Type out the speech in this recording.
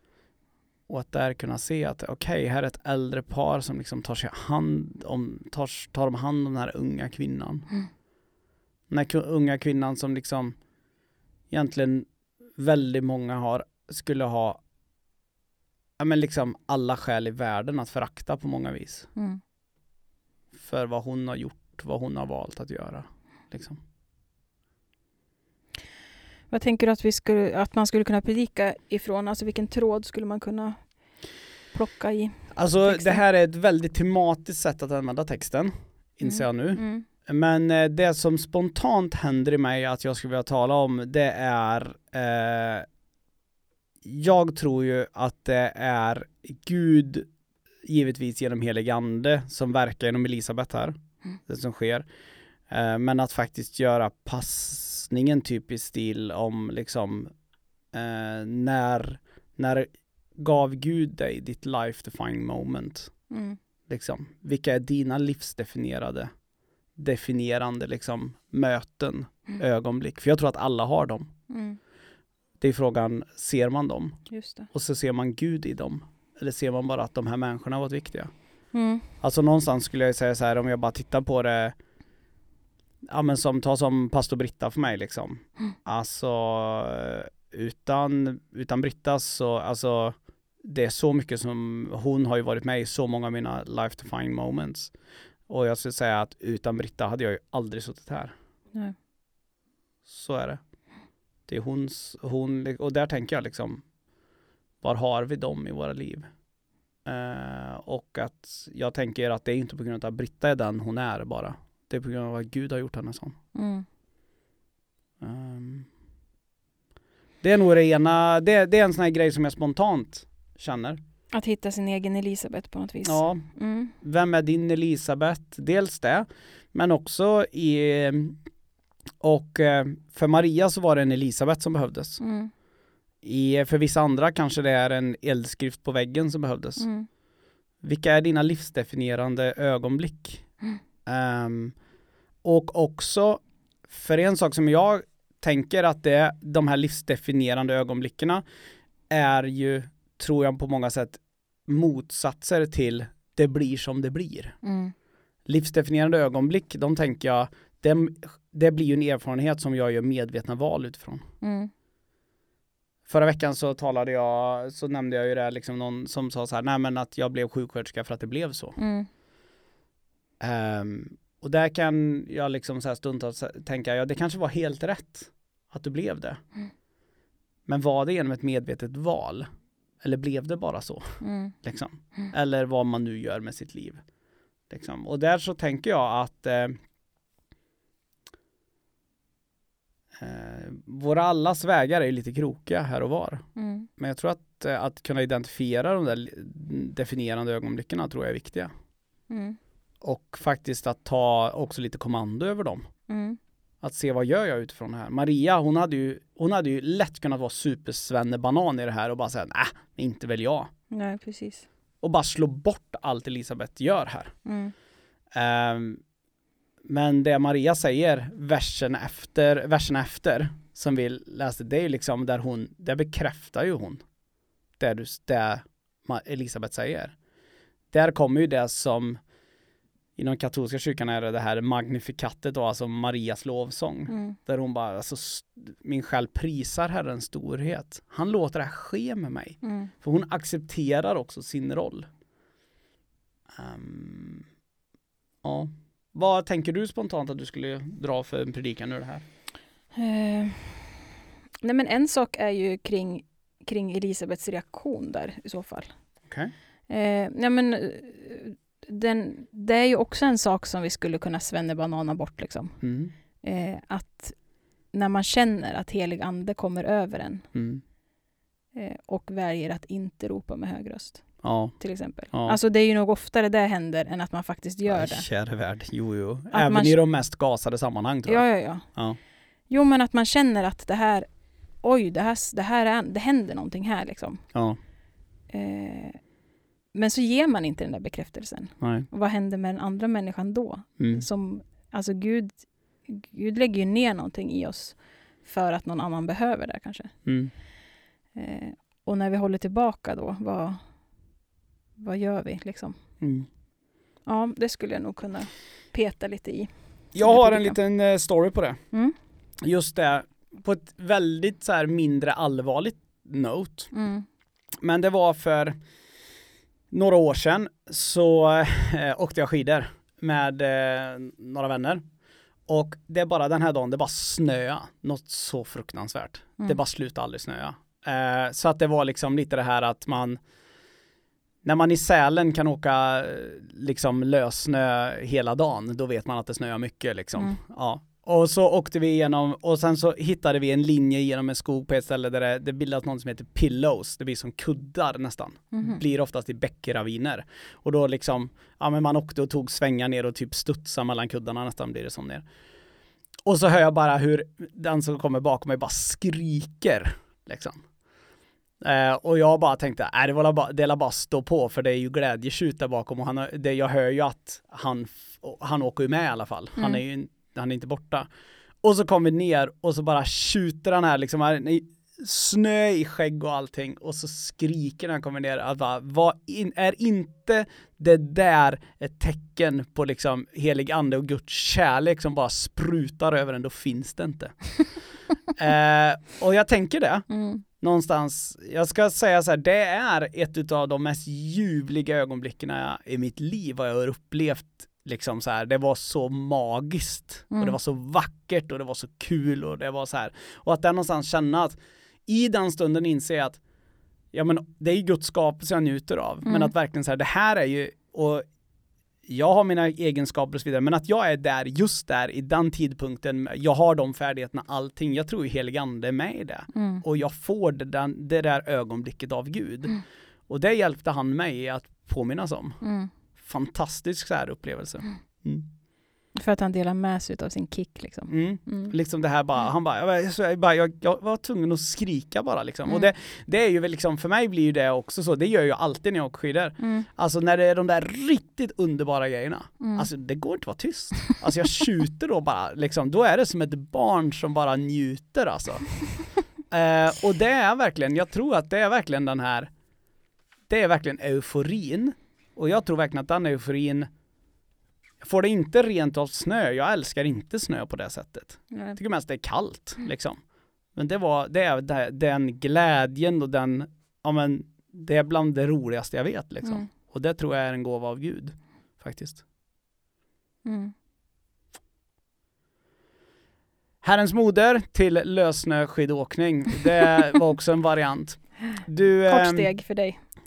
Och att där kunna se att okej, här är ett äldre par som liksom tar, sig hand om, tar, tar om hand om den här unga kvinnan. Mm. Den här ku- unga kvinnan som liksom egentligen väldigt många har, skulle ha ja, men liksom alla skäl i världen att förakta på många vis. mm. För vad hon har gjort, vad hon har valt att göra. Liksom. Vad tänker du att, vi skulle, att man skulle kunna predika ifrån? Alltså vilken tråd skulle man kunna plocka i? Alltså Texten. det här är ett väldigt tematiskt sätt att använda texten, inser jag nu. Mm, Men eh, det som spontant händer i mig att jag skulle vilja tala om det är eh, Jag tror ju att det är Gud givetvis genom helig ande som verkar genom Elisabet här, Mm. det som sker. Eh, men att faktiskt göra passningen typ i stil om liksom eh, när, när gav Gud dig ditt life defining moment? mm, liksom, vilka är dina livsdefinierade, definierande liksom, möten, Mm. ögonblick? För jag tror att alla har dem. mm. Det är frågan, ser man dem? Just det. Och så ser man Gud i dem? Eller ser man bara att de här människorna har varit viktiga? Mm, Alltså någonstans skulle jag säga så här, om jag bara tittar på det ja men som, ta som pastor Britta för mig liksom. Alltså, utan, utan Britta så, alltså, det är så mycket som, hon har ju varit med i så många av mina life to find moments. Och jag skulle säga att utan Britta hade jag ju aldrig suttit här. Nej. Så är det. Det är hon, hon och där tänker jag liksom, var har vi dem i våra liv? Eh, och att jag tänker att det är inte på grund av att Britta är den hon är bara. Det är på grund av att Gud har gjort henne sån. Mm. Ehm. det är nog det ena, det, det är en sån här grej som jag spontant känner. Att hitta sin egen Elisabeth på något vis. Ja, Mm. vem är din Elisabeth? Dels det, men också i, och eh, för Maria så var det en Elisabeth som behövdes. Mm. I, för vissa andra kanske det är en eldskrift på väggen som behövdes. Mm. Vilka är dina livsdefinierande ögonblick? Ehm, och också, för en sak som jag tänker att det är de här livsdefinierande ögonblicken är ju, tror jag på många sätt, motsatser till det blir som det blir. Mm. Livsdefinierande ögonblick, de tänker jag, dem- det blir ju en erfarenhet som jag gör medvetna val utifrån. Mm. Förra veckan så talade jag, så nämnde jag ju det här, liksom någon som sa så här, nej men att jag blev sjuksköterska för att det blev så. Mm. Ehm, och där kan jag liksom så här stundtals tänka, ja det kanske var helt rätt att du blev det. Mm. Men var det genom ett medvetet val? Eller blev det bara så? Mm. Liksom? Mm. Eller vad man nu gör med sitt liv. Liksom. Och där så tänker jag att eh, eh, våra allas vägar är lite krokiga här och var. Mm. Men jag tror att, eh, att kunna identifiera de där li- definierande ögonblicken tror jag är viktiga Mm. och faktiskt att ta också lite kommando över dem. Mm. Att se vad gör jag utifrån det här. Maria, hon hade ju, hon hade ju lätt kunnat vara supersvennebanan i det här och bara säga nej, inte väl jag. Nej, precis. Och bara slå bort allt Elisabeth gör här. Mm. Ehm, men det Maria säger, versen efter, versen efter, som vi läste, det är ju liksom där hon, där bekräftar ju hon det, du, det Ma- Elisabet säger. Där kommer ju det som inom katolska kyrkan är det det här magnifikatet då, alltså Marias lovsång. Mm. Där hon bara, alltså s- min själ prisar Herrens storhet. Han låter det här ske med mig. Mm. För hon accepterar också sin roll. Ehm, ja. Vad tänker du spontant att du skulle dra för en predikan ur det här? Eh, nej men en sak är ju kring, kring Elisabeths reaktion där i så fall. Okej. Eh, nej men, eh, den, det är ju också en sak som vi skulle kunna svennebanana bort. Liksom. Mm. Eh, att när man känner att helig ande kommer över en Mm. eh, och väljer att inte ropa med hög röst, Ja. till exempel. Ja. Alltså det är ju nog oftare det händer än att man faktiskt gör Aj, det. Käre värld. Jo, jo. Att Även man- i de mest gasade sammanhang tror jag. Ja, ja, ja. Ja. Jo, men att man känner att det här, oj, det här, det här är, det händer någonting här liksom. Ja. Eh, men så ger man inte den där bekräftelsen. Nej. Och vad händer med den andra människan då? Mm. Som, alltså Gud, Gud lägger ju ner någonting i oss för att någon annan behöver det kanske. Mm. Eh, och när vi håller tillbaka då, vad, vad gör vi liksom? Mm. Ja, det skulle jag nog kunna peta lite i. Jag har en liten eh, story på det. Mm. Just det, på ett väldigt så här mindre allvarligt note. Mm, Men det var för några år sedan så eh, åkte jag skidor med eh, några vänner. Och det är bara den här dagen, det bara snöa något så fruktansvärt. mm, Det bara slutade aldrig snöa. Eh, så att det var liksom lite det här att man när man i Sälen kan åka eh, liksom lössnö hela dagen, då vet man att det snöar mycket liksom. Mm. Ja. Och så åkte vi igenom, och sen så hittade vi en linje genom en skog på ett ställe där det, det bildas något som heter pillows, det blir som kuddar nästan. mhm, Blir oftast i bäckraviner. Och då liksom, ja men man åkte och tog svängar ner och typ studsade mellan kuddarna nästan blir det som ner. Och så hör jag bara hur den som kommer bakom mig bara skriker. Liksom. Eh, och jag bara tänkte, äh, det var bara, det är bara stå på för det är ju glädjetjut där bakom och han, har- det, jag hör ju att han, f- och han åker ju med i alla fall. Han Mm. är ju in- han är inte borta. Och så kom vi ner och så bara tjuter han här liksom, han är snö i skägg och allting och så skriker när han kommer ner att bara, vad in, är inte det där ett tecken på liksom helig ande och Guds kärlek som bara sprutar över en, då finns det inte. eh, och jag tänker det, Mm. någonstans, jag ska säga så här, det är ett av de mest ljuvliga ögonblicken i mitt liv, vad jag har upplevt. Liksom så här, det var så magiskt och det Mm. var så vackert och det var så kul och det var så här. Och att där någonstans känna att i den stunden inse jag att ja men det är ju Guds skapelse jag njuter av. Men Mm. att verkligen så här, det här är ju, och jag har mina egenskaper och så vidare, men att jag är där, just där, i den tidpunkten, jag har de färdigheterna, allting. Jag tror ju helig ande är med i det Mm. och jag får det där, det där ögonblicket av Gud. Mm. Och det hjälpte han mig att påminnas om. Mm. Fantastisk så här upplevelse. Mm. För att han delar med sig av sin kick liksom. Mm. Mm. Liksom det här bara, han bara, jag, var- jag, jag, bara, jag, jag var tvungen att skrika bara liksom. Mm. Och det, det är ju väl liksom, för mig blir ju det också så, det gör jag ju alltid när jag åker skidor. Mm. Alltså när det är de där riktigt underbara grejerna. Mm. Alltså det går inte att vara tyst. Alltså jag tjuter då bara, liksom, då är det som ett barn som bara njuter alltså. Eh, och det är verkligen, jag tror att det är verkligen den här, det är verkligen euforin. Och jag tror verkligen att den euforin, jag får det inte rent av snö, jag älskar inte snö på det sättet. Ja. Jag tycker mest det är kallt Mm. liksom. Men det var, det är det- den glädjen och den, ja men det är bland det roligaste jag vet liksom. Mm. Och det tror jag är en gåva av Gud faktiskt. Mm. Herrens moder till lössnöskidåkning. Det var också en variant. Du, Kort ehm, steg för dig.